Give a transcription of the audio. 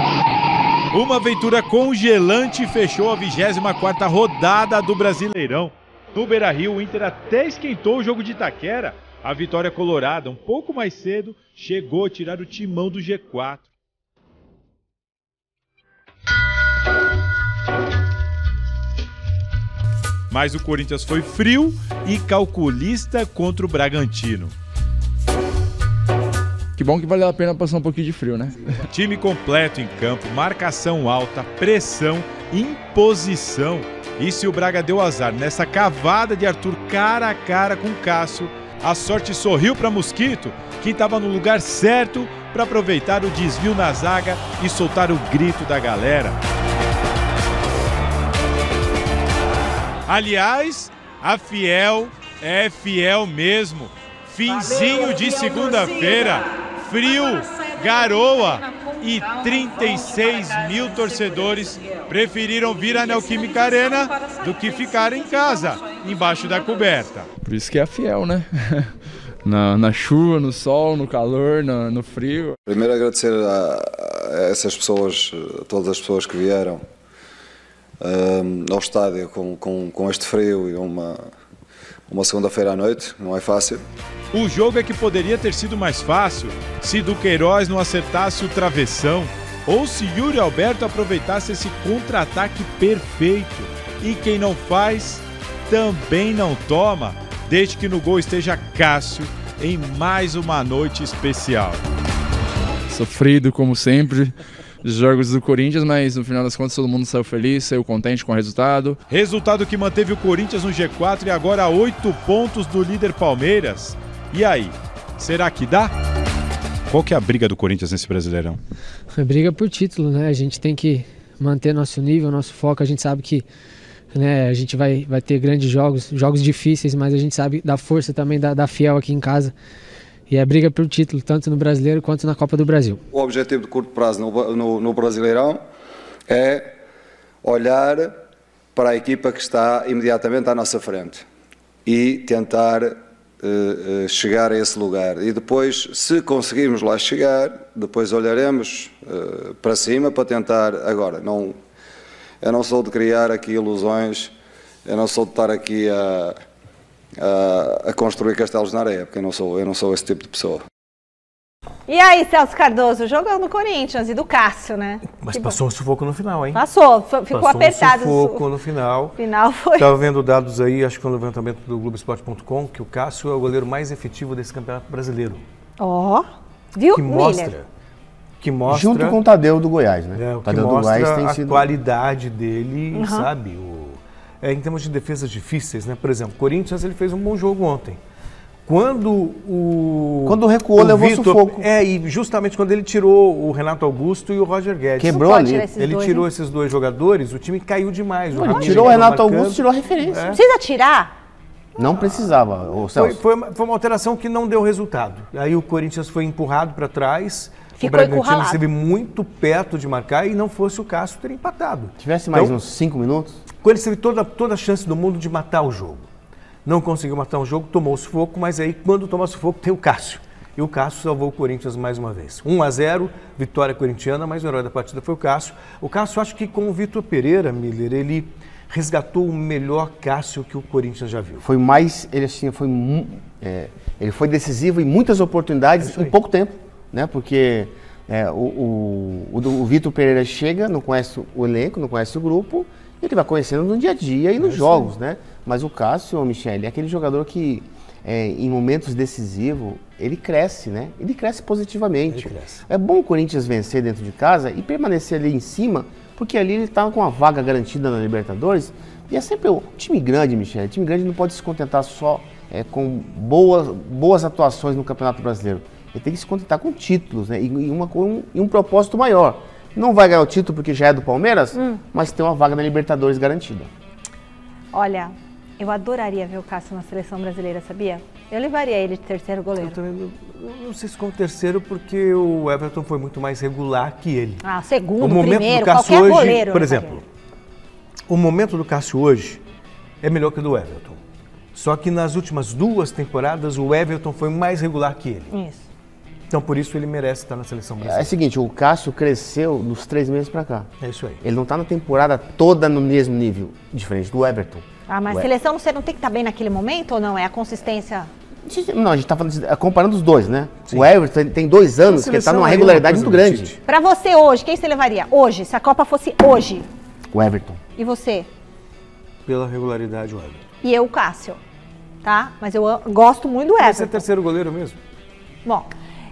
Uma aventura congelante fechou a 24ª rodada do Brasileirão. No Beira-Rio, o Inter até esquentou o jogo de Itaquera. A vitória colorada, um pouco mais cedo, chegou a tirar o timão do G4. Mas o Corinthians foi frio e calculista contra o Bragantino. Que bom que valeu a pena passar um pouquinho de frio, né? Time completo em campo, marcação alta, pressão, imposição. E se o Braga deu azar nessa cavada de Arthur cara a cara com Cássio, a sorte sorriu para Mosquito, que estava no lugar certo para aproveitar o desvio na zaga e soltar o grito da galera. Aliás, a Fiel é fiel mesmo. Finzinho de segunda-feira frio, garoa e 36 mil torcedores preferiram vir à Neoquímica Arena do que ficar em casa, embaixo da coberta. Por isso que é fiel, né? Na, na, chuva, no sol, no calor, no, no frio. Primeiro agradecer a, a, essas pessoas, a todas as pessoas que vieram um, ao estádio com, com, com este frio e uma, uma segunda-feira à noite, não é fácil. O jogo é que poderia ter sido mais fácil se Duqueiroz não acertasse o travessão ou se Yuri Alberto aproveitasse esse contra-ataque perfeito. E quem não faz, também não toma, desde que no gol esteja Cássio em mais uma noite especial. Sofrido como sempre dos jogos do Corinthians, mas no final das contas todo mundo saiu feliz, saiu contente com o resultado. Resultado que manteve o Corinthians no G4 e agora a oito pontos do líder Palmeiras. E aí, será que dá? Qual que é a briga do Corinthians nesse Brasileirão? É briga por título, né? A gente tem que manter nosso nível, nosso foco. A gente sabe que né, a gente vai, vai ter grandes jogos, jogos difíceis, mas a gente sabe da força também da, da Fiel aqui em casa e é briga pelo título, tanto no Brasileiro quanto na Copa do Brasil. O objetivo de curto prazo no, no, no Brasileirão é olhar para a equipa que está imediatamente à nossa frente e tentar uh, chegar a esse lugar. E depois, se conseguirmos lá chegar, depois olharemos uh, para cima para tentar. Agora, não, eu não sou de criar aqui ilusões, eu não sou de estar aqui a a, a construir castelos na areia, porque eu não, sou, eu não sou esse tipo de pessoa. E aí, Celso Cardoso, jogando no Corinthians e do Cássio, né? Mas que passou bom. um sufoco no final, hein? Passou, ficou passou apertado. Um sufoco no final. Final foi. Estava vendo dados aí, acho que foi um levantamento do Globoesporte.com, que o Cássio é o goleiro mais efetivo desse campeonato brasileiro. Ó, oh, viu? Que mostra. Que mostra. Junto com o Tadeu do Goiás, né? É, o Tadeu do Goiás tem a sido. A qualidade dele, uhum. sabe? O é, em termos de defesas difíceis, né? Por exemplo, o Corinthians ele fez um bom jogo ontem. Quando o. Quando recuou, o levou Victor, sufoco. É, e justamente quando ele tirou o Renato Augusto e o Roger Guedes. Quebrou ali. Ele dois, tirou hein? esses dois jogadores, o time caiu demais. Não, o tirou o Renato marcando. Augusto tirou a referência. É. Precisa tirar? Não precisava, o Celso. Foi, foi, foi, uma alteração que não deu resultado. Aí o Corinthians foi empurrado para trás. Ficou o Bragantino esteve muito perto de marcar e não fosse o Cássio ter empatado. Tivesse mais então, uns cinco minutos? Quando ele teve toda, toda a chance do mundo de matar o jogo. Não conseguiu matar o jogo, tomou o sufoco, mas aí quando toma o sufoco tem o Cássio. E o Cássio salvou o Corinthians mais uma vez. 1 a 0 vitória corintiana, mas o herói da partida foi o Cássio. O Cássio, acho que com o Vitor Pereira, Miller, ele resgatou o melhor Cássio que o Corinthians já viu. Foi mais, ele assim, foi, é, ele foi decisivo em muitas oportunidades é em pouco tempo, né? Porque é, o, o, o, o Vitor Pereira chega, não conhece o elenco, não conhece o grupo, ele vai conhecendo no dia a dia e nos é jogos, né? Mas o Cássio, Michele, é aquele jogador que é, em momentos decisivos, ele cresce, né? Ele cresce positivamente. Ele cresce. É bom o Corinthians vencer dentro de casa e permanecer ali em cima, porque ali ele está com a vaga garantida na Libertadores. E é sempre o time grande, Michele. time grande não pode se contentar só é, com boas, boas atuações no Campeonato Brasileiro. Ele tem que se contentar com títulos, né? E, e, uma, um, e um propósito maior. Não vai ganhar o título porque já é do Palmeiras, hum. mas tem uma vaga na Libertadores garantida. Olha, eu adoraria ver o Cássio na seleção brasileira, sabia? Eu levaria ele de terceiro goleiro. Eu também não, eu não sei se como terceiro, porque o Everton foi muito mais regular que ele. Ah, segundo, o momento primeiro, do Cássio qualquer hoje, goleiro. por eu exemplo, o momento do Cássio hoje é melhor que o do Everton. Só que nas últimas duas temporadas o Everton foi mais regular que ele. Isso. Então por isso ele merece estar na seleção É o brasileira. seguinte, o Cássio cresceu dos três meses pra cá. É isso aí. Ele não tá na temporada toda no mesmo nível, diferente do Everton. Ah, mas Ué. seleção você não tem que estar bem naquele momento ou não? É a consistência. Não, a gente tá falando, de- comparando os dois, né? O Everton tem dois anos que ele tá numa é regularidade muito grande. Pra você hoje, quem você levaria? Hoje, se a Copa fosse hoje. O Everton. E você? Pela regularidade o Everton. E eu, o Cássio. Tá? Mas eu gosto muito do Esse é Everton. terceiro goleiro mesmo? Bom,